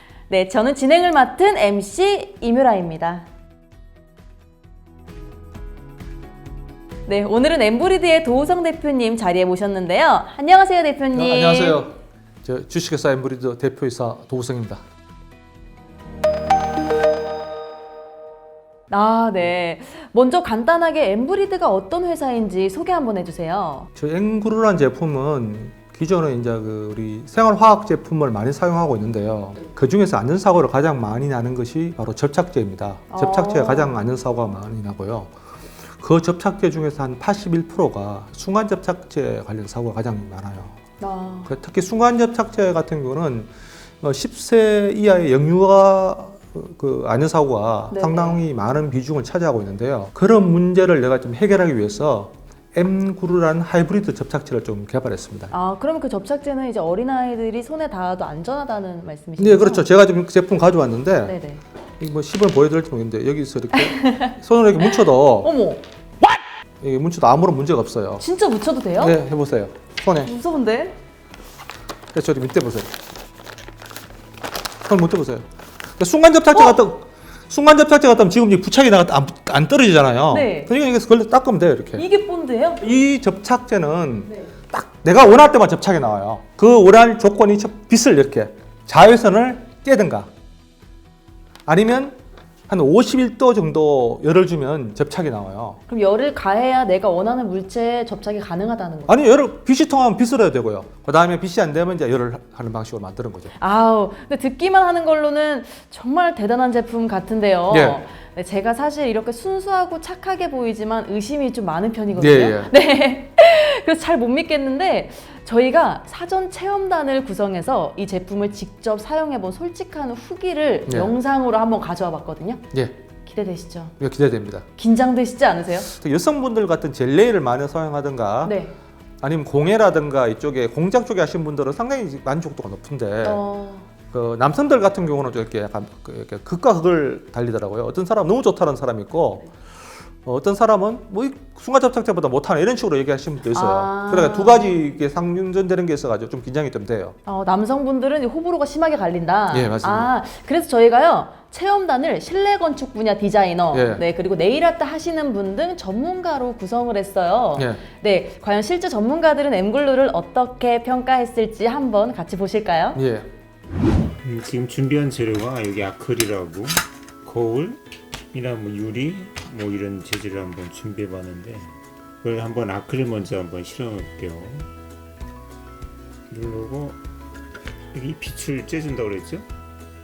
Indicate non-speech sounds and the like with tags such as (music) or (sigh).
네, 저는 진행을 맡은 MC 이뮤라입니다. 네, 오늘은 엠브리드의 도우성 대표님 자리에 모셨는데요. 안녕하세요, 대표님. 네, 안녕하세요. 저 주식회사 엠브리드 대표이사 도우성입니다. 아, 네. 먼저 간단하게 엠브리드가 어떤 회사인지 소개 한번 해주세요. 저 앵그루라는 제품은 기존에 이제 그 우리 생활화학 제품을 많이 사용하고 있는데요. 그 중에서 안전사고를 가장 많이 나는 것이 바로 접착제입니다. 어. 접착제가 가장 안전사고가 많이 나고요. 그 접착제 중에서 한 81%가 순간 접착제 관련 사고가 가장 많아요. 아, 그 특히 순간 접착제 같은 경우는 어, 10세 이하의 영유아 그 안전사고가 네네. 상당히 많은 비중을 차지하고 있는데요. 그런 문제를 내가 좀 해결하기 위해서 M그루라는 하이브리드 접착제를 좀 개발했습니다. 아, 그러면 그 접착제는 이제 어린아이들이 손에 닿아도 안전하다는 말씀이시죠? 네, 그렇죠. 제가 지금 그 제품 가져왔는데 네네. 이거 뭐 시범 보여드릴지 모르겠는데 여기서 이렇게 (laughs) 손으로 이렇게 묻혀도 어머, 이게 묻혀도 아무런 문제가 없어요. 진짜 묻혀도 돼요? 네, 해보세요. 손에. 무서운데? 그래서 저기 밑에 보세요. 손 밑에 보세요. 그러니까 순간 접착제 같은 순간 접착제 같으면 지금 이 부착이 나가 안, 안 떨어지잖아요. 네. 그러니까 여기서 걸려 닦으면 돼요 이렇게. 이게 본드예요? 이 접착제는 네. 딱 내가 원할 때만 접착이 나와요. 그 원할 조건이 저 빛을 이렇게 자외선을 쬐든가 아니면 한 51도 정도 열을 주면 접착이 나와요. 그럼 열을 가해야 내가 원하는 물체에 접착이 가능하다는 거예요? 아니 열을 빛이 통하면 빛을 해야 되고요. 그 다음에 빛이 안 되면 이제 열을 하는 방식으로 만드는 거죠. 아우, 근데 듣기만 하는 걸로는 정말 대단한 제품 같은데요. 예. 네, 제가 사실 이렇게 순수하고 착하게 보이지만 의심이 좀 많은 편이거든요. 예, 예. (laughs) 네. (laughs) 그래서 잘 못 믿겠는데 저희가 사전 체험단을 구성해서 이 제품을 직접 사용해 본 솔직한 후기를 예. 영상으로 한번 가져와 봤거든요. 예, 기대되시죠? 이거 기대됩니다. 긴장되시지 않으세요? 여성분들 같은 젤레이를 많이 사용하든가 네. 아니면 공예라든가 이쪽에 공작 쪽에 하신 분들은 상당히 만족도가 높은데 어, 그 남성들 같은 경우는 좀 이렇게 약간 그 이렇게 극과 극을 달리더라고요. 어떤 사람 은 너무 좋다는 사람이 있고 어, 어떤 사람은 뭐이 순간 접착제보다 못하는 이런 식으로 얘기하시는 분도 있어요. 아. 그러니까 두 가지 이게 상존되는 게 있어가지고 좀 긴장이 좀 돼요. 어, 남성분들은 이 호불호가 심하게 갈린다. 예, 맞습니다. 아, 그래서 저희가요 체험단을 실내 건축 분야 디자이너, 예. 네 그리고 네일 아트 하시는 분 등 전문가로 구성을 했어요. 예. 네, 과연 실제 전문가들은 엠글루를 어떻게 평가했을지 한번 같이 보실까요? 예. 음, 지금 준비한 재료가 여기 아크릴하고 거울 이나 뭐 유리 뭐 이런 재질을 한번 준비해 봤는데 그걸 한번 아크릴 먼저 한번 실어 놓을게요 누르고 여기 빛을 쬐준다고 그랬죠?